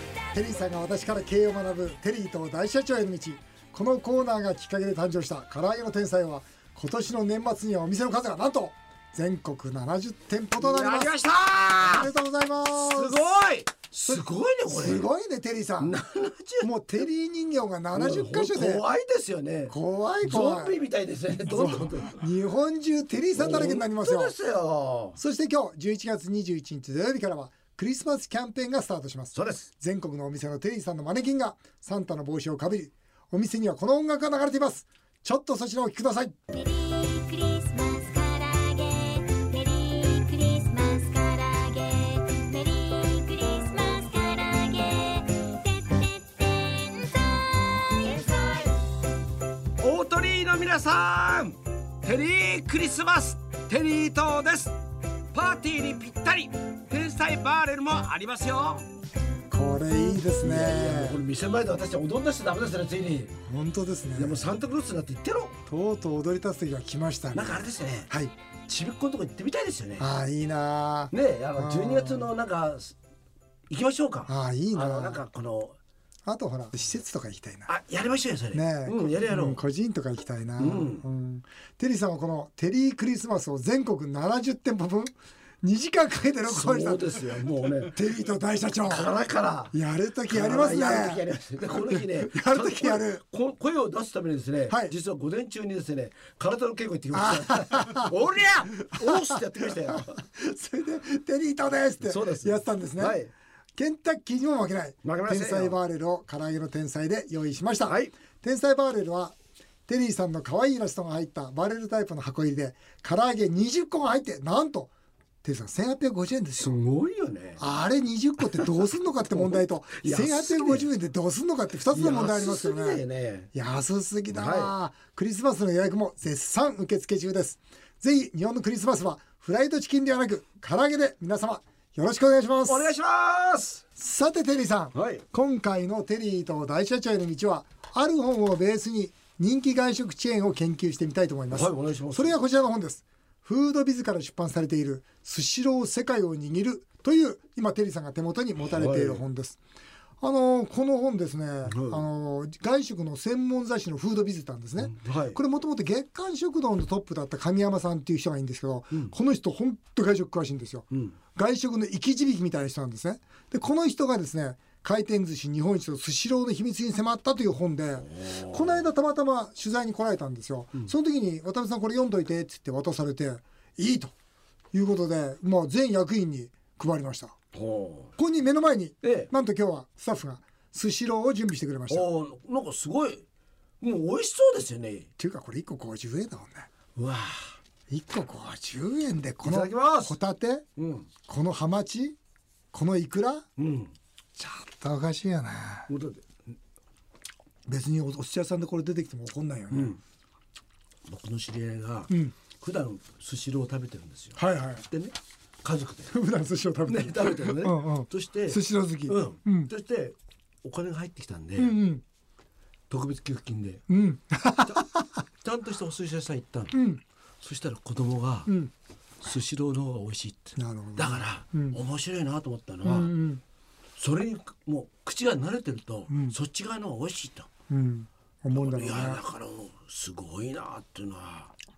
テリーさんが私から経営を学ぶテリーと大社長への道このコーナーがきっかけで誕生した唐揚げの天才は今年の年末にはお店の数がなんと全国70店舗となりやまりすましたおめでとうございますすごいすごいねこれすごいねテリーさんもうテリー人形が70箇所で怖いですよね怖いゾ怖ンビいみたいですねどんどんどん日本中テリーさんだらけになりますよ本当ですよそして今日11月21日土曜日からはクリスマスキャンペーンがスタートしますそうです全国のお店のテリーさんのマネキンがサンタの帽子をかぶりお店にはこの音楽が流れていますちょっとそちらをお聞きくださいメリークリスマスから揚げメリークリスマスから揚げメリークリスマスから揚げてってってんさい大鳥居の皆さんテリークリスマステリー島ですパーティーにぴったり天才バーレルもありますよこれいいですねこれ店前で私は踊んだしちゃダメですねついに本当ですでもねうサンタクロースなんて言ってろとうとう踊り立つ時が来ましたねなんかあれですねはいちびっこのとこ行ってみたいですよねああいいなねえあのあー12月のなんかす行きましょうかああいいなあのなんかこのあとほら施設とか行きたいなあやりましょうよそれねえ、うんやるやろう、ん個人とか行きたいな、うんうんテリーさんはこのテリークリスマスを全国70店舗分2時間かけて録そ音したうテですよもうねリーと大社長からからやるときやりますやる時ねやりますでこの日ねやる時やるこ声を出すためにですね、はい実は午前中にですね体の稽古行ってきま したおりゃおーすってやってきましたよそれでテリーとですそうっですてやってたんですねはいケンタッキーにも負けない負けません天よ才バーレルを唐揚げの天才で用意しました、はい天才バーレルはテリーさんの可愛いイラストが入ったバーレルタイプの箱入りで唐揚げ20個が入ってなんとテリーさん1850円ですよすごいよねあれ20個ってどうすんのかって問題と 安すぎる1850円でどうすんのかって2つの問題ありますよ安すぎだよねね安すぎだな、クリスマスの予約も絶賛受付中ですぜひ日本のクリスマスはフライドチキンではなく唐揚げで皆様よろしくお願いしますお願いしますさてテリーさん、はい今回のテリーと大社長への道はある本をベースに人気外食チェーンを研究してみたいと思います、はいお願いしますそれがこちらの本ですフードビズから出版されている「スシロー世界を握る」という今テリーさんが手元に持たれている本です、あのーこの本ですね、あのー外食の専門雑誌のフードビズなんですね、はいこれもともと月刊食堂のトップだった神山さんっていう人がいいんですけど、この人本当外食詳しいんですよ、外食の生き字引みたいな人なんですねでこの人がですね回転寿司日本一とスシローの秘密に迫ったという本でこの間たまたま取材に来られたんですよ、その時に渡辺さんこれ読んどいてって言って渡されていいということで、まあ、全役員に配りましたこほこに目の前に、ええなんと今日はスタッフがスシローを準備してくれましうたっおーなんかすごいもう美味しそうですよねていうかこれ1個50円だもんねうわあ1個50円でこいのただきますホタテうんこのハマチこのイクラうんちょっとおかしいよねもうだって別におお寿司屋さんでこれ出てきても怒んないよね、僕の知り合いが、ん普段スシローを食べてるんですよはいはいでね家族で普段寿司を食べてねる、 食べてるね、うんうんそしてスシロー好きうんうんそしてお金が入ってきたんで、うん特別給付金でうんうんちゃんとしたお寿司屋さん行ったの、んそしたら子供がんスシローの方が美味しいってなるほどだから、面白いなと思ったのは、うんそれにもう口が慣れてると、そっち側の方が美味しいとうん思うんだろういやだなからもうすごいなっていうのは